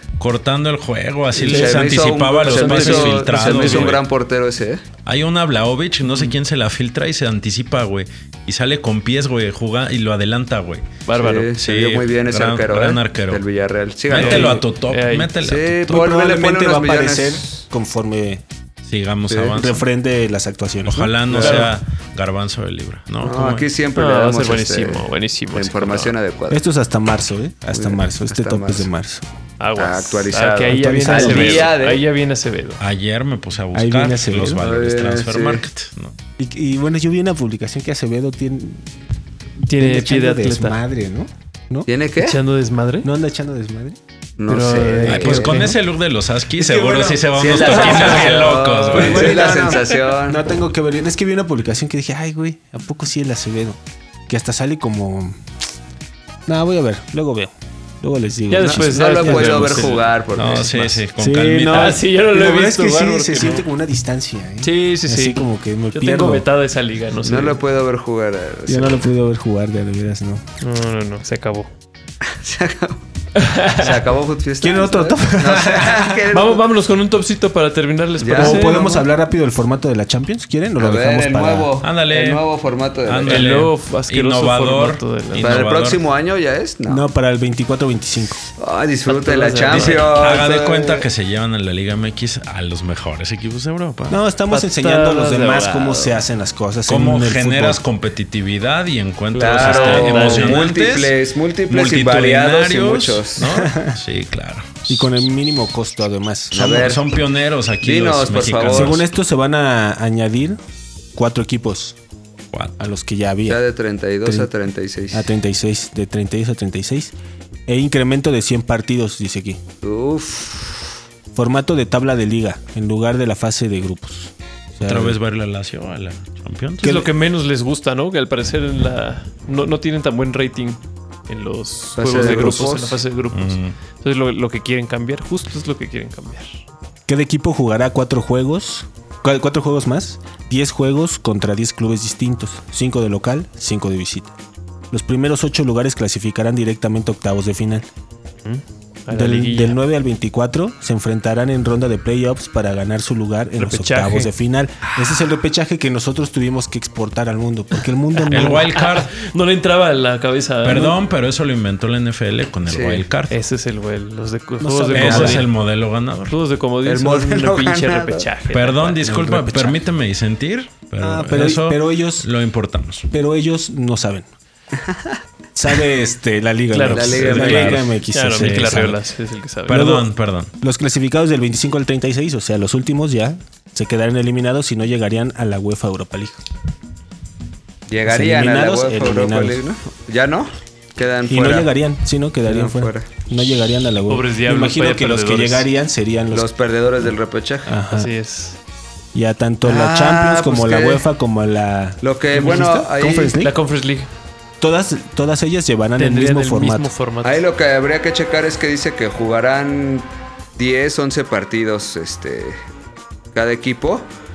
Cortando el juego, así Y les me hizo anticipaba un- los se me pases hizo- filtrados. Se me hizo un güey. gran portero ese, ¿eh? Hay un Vlaovic, no sé quién se la filtra y se anticipa, güey. Y sale con pies, güey, juga y lo adelanta, güey. Bárbaro. Sí, se Sí, vio muy bien ese gran- arquero, gran ¿eh? arquero. Del Villarreal. Síganlo. Mételo ahí. a tu top, Ahí. mételo. a Sí, Muy Paul Vela pone probablemente va unos a millones. aparecer conforme tu- Sigamos Sí. avanzando. refrende las actuaciones. ¿no? Ojalá no Claro. sea garbanzo de libra. No, No, ¿cómo aquí es? siempre No, le va a damos ser este, buenísimo, buenísimo. la ese información cabrón. adecuada. Esto es hasta marzo, ¿eh? Hasta Bien, marzo. Este hasta top es de marzo. marzo. Aguas. Actualizado. Ah, que ahí ya viene Actualizado. Al día de- Acevedo. Ahí ya viene Acevedo. Ayer me puse a buscar viene ese los video. valores Eh, Transfer sí. Market. ¿no? Y, y bueno, yo vi una publicación que Acevedo tiene. Tiene pie de echando atleta. Desmadre, ¿no? ¿No? ¿Tiene qué? ¿Echando desmadre? ¿No anda echando desmadre? No Pero, sé. eh, Ay, pues ¿Qué? con ese look de los Aski, Es que, seguro bueno, sí se van sí unos es la toquines bien sensación. locos, güey. Esa Güey, es la no, no. sensación. No tengo que ver. Es que vi una publicación que dije, ay, güey, ¿a poco sí el Acevedo? Que hasta sale como. Nada, voy a ver, luego veo. Luego les digo. Ya No, pues, después, no ya lo después puedo vemos ver el- jugar porque No, es sí, más- sí, con Sí, calmita. Ah, sí, yo no lo la he verdad es visto. que sí, bárbaro, se que siente no. como una distancia, ¿eh? Sí, sí, sí. Así como que me Yo pierdo. tengo vetada esa liga, no sé. No lo puedo ver jugar. eh, o sea, Yo no lo pude ver jugar, de veras, ¿no? No, no, no, se acabó. Se acabó. Se acabó Food Fiesta. ¿Quieren otro top? No sé. ¿Quieren Vamos, otro? vámonos con un topcito para terminar, ¿les Ya. parece? ¿O podemos ¿no? hablar rápido del formato de la Champions? ¿Quieren? ¿O A lo dejamos ver, el para...? nuevo. Ándale. El nuevo formato de la- Ándale. El nuevo asqueroso innovador. formato de la- Para Para el innovador. próximo año ya es. No. No, para el 24-25. Ay, disfrute la Dice, Champions. Dice, haga de eh. cuenta que se llevan a la Liga MX a los mejores equipos de Europa. No, estamos Patadas enseñando a los de demás volado. cómo se hacen las cosas. Cómo en el generas fútbol. competitividad y encuentros Claro, este, emocionantes, múltiples, múltiples y variados y multitudinarios, muchos. ¿no? Sí, claro. Y con el mínimo costo, además. A son, ver. son pioneros aquí Dinos, los por mexicanos. favor. Según esto, se van a añadir cuatro equipos a los que ya Ya había. de 32 a 36. A 36, de 32 a 36. E incremento de 100 partidos, dice aquí. Uf. Formato de tabla de liga, en lugar de la fase de grupos. O sea, Otra vez va a ir la Lazio a la Champions. ¿Qué es lo que menos les gusta, no? Que al parecer en la, no, no tienen tan buen rating en los Fase juegos de de grupos, grupos. en la fase de grupos. Mm. Entonces lo, lo que quieren cambiar, justo es lo que quieren cambiar. Cada equipo jugará cuatro juegos, cu- cuatro juegos más, 10 juegos contra 10 clubes distintos, 5 de local, 5 de visita. Los primeros 8 lugares clasificarán directamente a octavos de final. A la Del, liguilla. del 9 al 24 se enfrentarán en ronda de playoffs para ganar su lugar en Repechaje. los octavos de final. Ese es el repechaje que nosotros tuvimos que exportar al mundo, porque el mundo El no- wild card. No le entraba a la Ah, cabeza. Perdón, pero eso lo inventó la NFL con el Sí. wild card. ¿no? Ese es el güey. Los de juegos de sabe Ese comodín. es el modelo ganador. Juegos de comodín El son modelo un pinche ganado. repechaje. Perdón, Tal cual. disculpa, repechaje. permíteme disentir, pero, Ah, pero- eso pero ellos- lo importamos. Pero ellos no saben. Sabe este, la Liga Claro, MX. la Liga MX, Claro, sí, Mikel sabe. Arriola es el que sabe. Perdón, perdón. Los clasificados del 25 al 36, o sea, los últimos ya, se quedarán eliminados y no llegarían a la UEFA Europa League. Llegarían a la Eliminados, UEFA Europa eliminados. League, ¿no? ¿Ya no? Quedan Y fuera. no llegarían, sí, no quedarían No, fuera. fuera. No llegarían a la UEFA. Pobres Me diablos, Imagino vaya que los que perdedores. llegarían serían los. Los perdedores del repechaje. Ajá. Así es. Ya tanto la Ah, Champions pues como la qué. UEFA como la. Lo que, ¿Cómo bueno, dijiste? ahí- Conference League. La Conference League. Todas, todas ellas llevarán el Tendrían mismo formato. formato. Ahí lo que habría que checar es que dice que jugarán 10, 11 partidos este, cada equipo